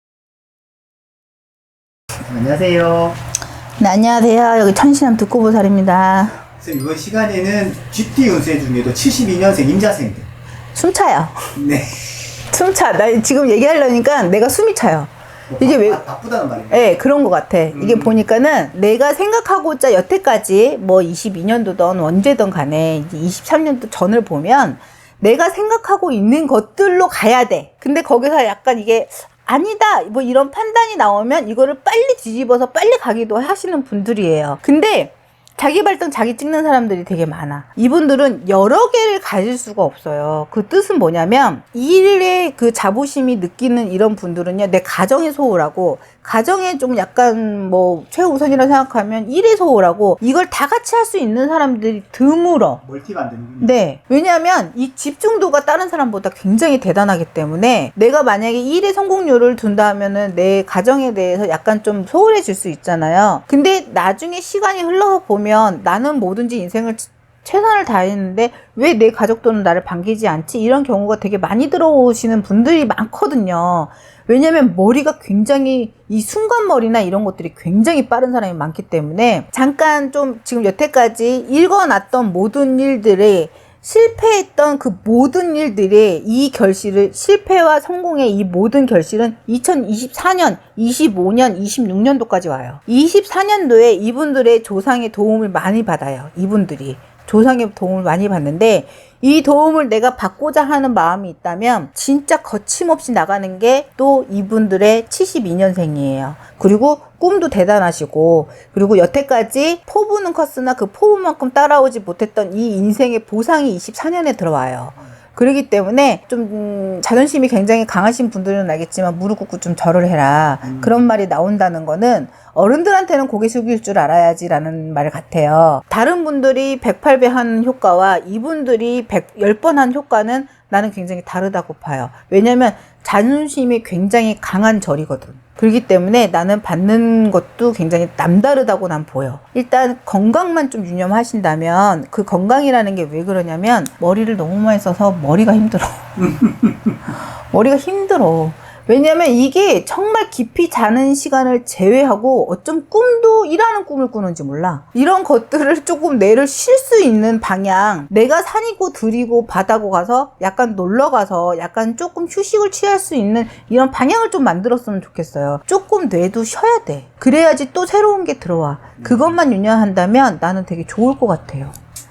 안녕하세요. 네, 안녕하세요. 여기 천신함 듣고보살입니다. 선생님, 이번 시간에는 GT 운세 중에도 72년생 임자생들. 숨차요. 네. 숨차. 나 지금 얘기하려니까 내가 숨이 차요. 이게 왜, 바, 바쁘다는 말입니다. 예, 그런 것 같아. 이게 음. 보니까는 내가 생각하고자 여태까지 뭐 22년도든 언제든 간에 이제 23년도 전을 보면 내가 생각하고 있는 것들로 가야 돼. 근데 거기서 약간 이게 아니다. 뭐 이런 판단이 나오면 이거를 빨리 뒤집어서 빨리 가기도 하시는 분들이에요. 근데 자기 발등 자기 찍는 사람들이 되게 많아. 이분들은 여러 개를 가질 수가 없어요. 그 뜻은 뭐냐면 일에 그 자부심이 느끼는 이런 분들은요. 내 가정에 소홀하고 가정에 좀 약간 뭐 최우선이라 생각하면 일에 소홀하고 이걸 다 같이 할 수 있는 사람들이 드물어. 멀티 만드는 네. 왜냐하면 이 집중도가 다른 사람보다 굉장히 대단하기 때문에 내가 만약에 일의 성공률을 둔다 하면은 내 가정에 대해서 약간 좀 소홀해질 수 있잖아요. 근데 나중에 시간이 흘러서 보면 나는 뭐든지 인생을 최선을 다했는데 왜 내 가족들은 나를 반기지 않지? 이런 경우가 되게 많이 들어오시는 분들이 많거든요. 왜냐면 머리가 굉장히 이 순간머리나 이런 것들이 굉장히 빠른 사람이 많기 때문에 잠깐 좀 지금 여태까지 읽어놨던 모든 일들에 실패했던 그 모든 일들의 이 결실을 실패와 성공의 이 모든 결실은 2024년, 25년, 26년도까지 와요. 24년도에 이분들의 조상의 도움을 많이 받아요. 이분들이 조상의 도움을 많이 받는데 이 도움을 내가 받고자 하는 마음이 있다면 진짜 거침없이 나가는 게 또 이분들의 72년생이에요. 그리고 꿈도 대단하시고 그리고 여태까지 포부는 컸으나 그 포부만큼 따라오지 못했던 이 인생의 보상이 24년에 들어와요. 그렇기 때문에 좀 음, 자존심이 굉장히 강하신 분들은 알겠지만 무릎 꿇고 좀 절을 해라. 그런 말이 나온다는 거는 어른들한테는 고개 숙일 줄 알아야지라는 말 같아요. 다른 분들이 108배 하는 효과와 이분들이 100, 10번 한 효과는 나는 굉장히 다르다고 봐요. 왜냐면 자존심이 굉장히 강한 절이거든. 그렇기 때문에 나는 받는 것도 굉장히 남다르다고 난 보여. 일단 건강만 좀 유념하신다면 그 건강이라는 게 왜 그러냐면 머리를 너무 많이 써서 머리가 힘들어. 머리가 힘들어. 왜냐면 이게 정말 깊이 자는 시간을 제외하고 어쩜 꿈도 일하는 꿈을 꾸는지 몰라. 이런 것들을 조금 뇌를 쉴 수 있는 방향. 내가 산이고 들이고 바다고 가서 약간 놀러 가서 약간 조금 휴식을 취할 수 있는 이런 방향을 좀 만들었으면 좋겠어요. 조금 뇌도 쉬어야 돼. 그래야지 또 새로운 게 들어와. 그것만 유념한다면 나는 되게 좋을 것 같아요.